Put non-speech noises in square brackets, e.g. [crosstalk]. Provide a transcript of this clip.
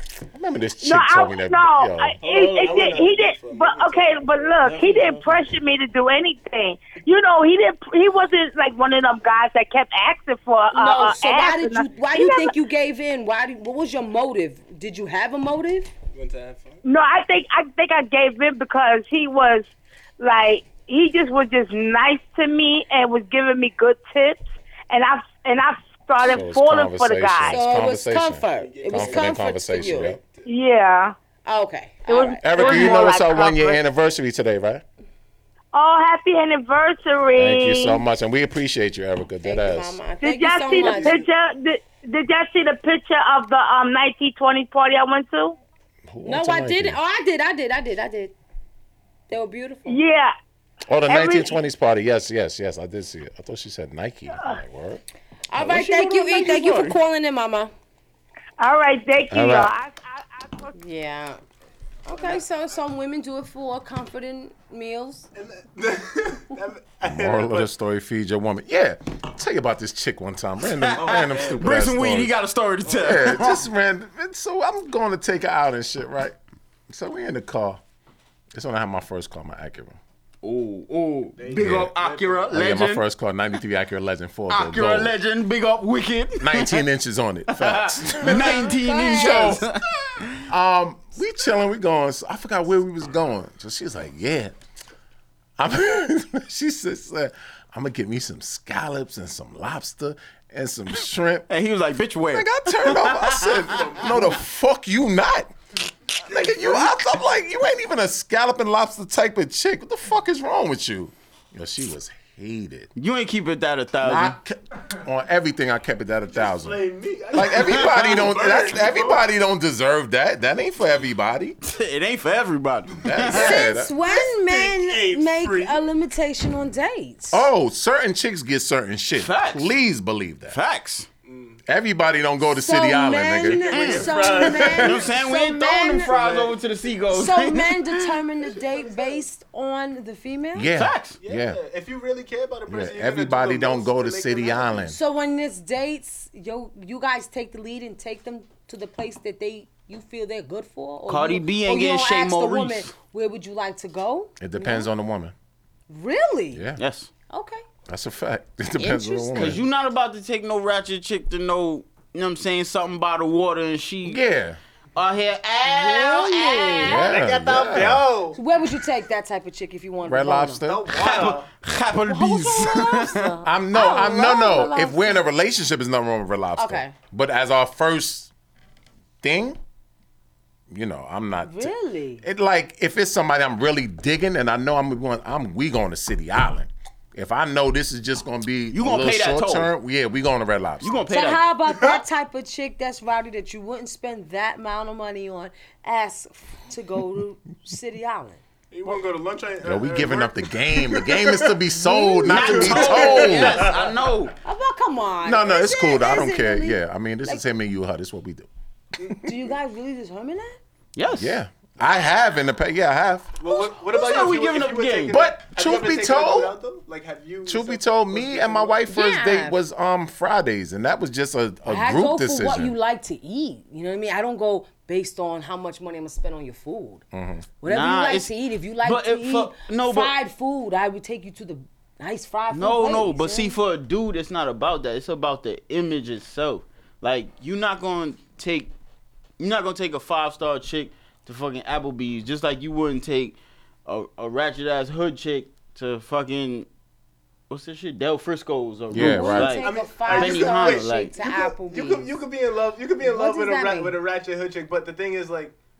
Remember this chick No, told me I, that. no, yo, I, Hold on, it, I it wouldn't did, he have did, done but okay, but look, he didn't pressure me to do anything. You know, he didn't. He wasn't like one of them guys that kept asking for. Uh, No, uh, so why ass did and you? I- Why he you never- think you gave in? Why? Did, what was your motive? Did you have a motive? You want to have fun? No, I think I think I gave in because he was like he just was just nice to me and was giving me good tips, and I and I started So it's falling for the conversation. guy. So it was conversation. comfort. It was Confident comfort to conversation, you. yep. yeah. Okay. It all was- right. It Erica, you more know it's like our one year comfort. anniversary today, right? Oh, happy anniversary! Thank you so much. And we appreciate you, Erica. Thank That you, ass. Mama. Did Thank you y'all so see much. the picture? Did, did y'all see the picture of the um 1920 party I went to? No, I didn't. Oh, I did. I did. I did. I did. They were beautiful. Yeah. Oh, the Every- 1920s party. Yes, yes, yes. I did see it. I thought she said Nike. I'm like, word. All Where right. she Thank go you, to E. Nike Thank you for party? calling in, Mama. All right. Thank you, All right. yeah. Okay, so some women do it for comforting [laughs] meals. [laughs] Moral of the story: Feed your woman. Yeah, I'll tell you about this chick one time. Random, [laughs] random stupid. Bring ass some weed, story. he got a story to tell. Yeah, [laughs] just random. And so I'm going to take her out and shit, right? So we in the car. That's when I had my first car, my Acura. Ooh, ooh. Big up Acura, Oh, yeah, legend. my first car, '93 Acura Legend, four door Acura gold. legend, big up Wicked. 19 inches on it. Facts. 19 inches. So, um, we chilling, we going. So I forgot where we was going. So she's like, yeah. I'm, [laughs] she says, I'm gonna get me some scallops and some lobster and some shrimp. And he was like, bitch, where? Like, I turned off. I said, no, the fuck you not. Nigga, you, I, I'm like, you ain't even a scallop and lobster type of chick. What the fuck is wrong with you? Yo, she was hated. You ain't keep it that a thousand. on everything, I kept it at a thousand. Blame me. Like everybody don't that's, everybody don't deserve that. That ain't for everybody. [laughs] it ain't for everybody. Since when men make a limitation on dates? oh, certain chicks get certain shit. Please believe that. Facts. Everybody don't go to So City Island, men- nigga. so men- You know what I'm saying? We so ain't throwing them men- fries over to the seagulls. [laughs] So men determine the date based on the female? Yeah. Facts. Yeah. If you really care about Yeah, a person, you're gonna do everybody the don't most go to make City them happy. Island. So when it's dates, yo, you guys take the lead and take them to the place that they you feel they're good for. Or Cardi you, B ain't or you getting don't Shay ask the Maurice. woman, Where would you like to go? It depends on the woman. Really? Yeah. Yes. Okay. That's a fact. [laughs] It depends on the woman. Because you not about to take no ratchet chick to know, you know what I'm saying, something about the water and she. Yeah. Out here, ow, ow. Really? Yeah, eh, Look at the yeah. bill. So where would you take that type of chick if you wanted? Red to roll Lobster. them? [laughs] I'm no, I I'm no, love no. Red If we're in a relationship, it's nothing wrong with Red Lobster. Okay. But as our first thing, you know, I'm not. t- Really? it like if it's somebody I'm really digging and I know I'm going, I'm we going to City Island. If I know this is just going to be you gonna a little pay that short toll. term, yeah, we going to Red Lobster. You gonna So how [laughs] about that type of chick that's rowdy that you wouldn't spend that amount of money on? Ask to go [laughs] to City Island. You want to go to lunch? I- Yo, we uh, giving work? up the game. The game is [laughs] to be sold, not to be Not told. told. Yes, I know. Oh, come on. No, no, Is it's it- cool. though. I is don't it care. really? Yeah, I mean, this Like- is him and you, her. This is what we do. Do you guys really determine that? Yes. Yeah. I have in the past. Yeah, I have. Well, what, what about said you? if we you were- giving if up you were game? taking- But have you truth ever be taken a girl told- out, though? like have you? Truth be told, me and my wife first Yeah. date was um Fridays, and that was just a, a I go for group what you decision. like to eat. You know what I mean? I don't go based on how much money I'm gonna spend on your food. Mm-hmm. Mhm. Whatever Nah, you like it's- to eat, if you like but to it- for- eat no, but- fried food, I would take you to the nice fried food. No, no, place, but yeah. see, for a dude, it's not about that. It's about the image itself. Like, you're not gonna take, you're not gonna take a five star chick to fucking Applebee's, just like you wouldn't take a, a ratchet ass hood chick to fucking. What's this shit? Del Frisco's or Yeah, Roots, right. Like, I mean, Benny you could- Hanna, wait, like you could- You could you could be in love. You could be in What love does with a that ra- mean? with a ratchet hood chick, but the thing is like.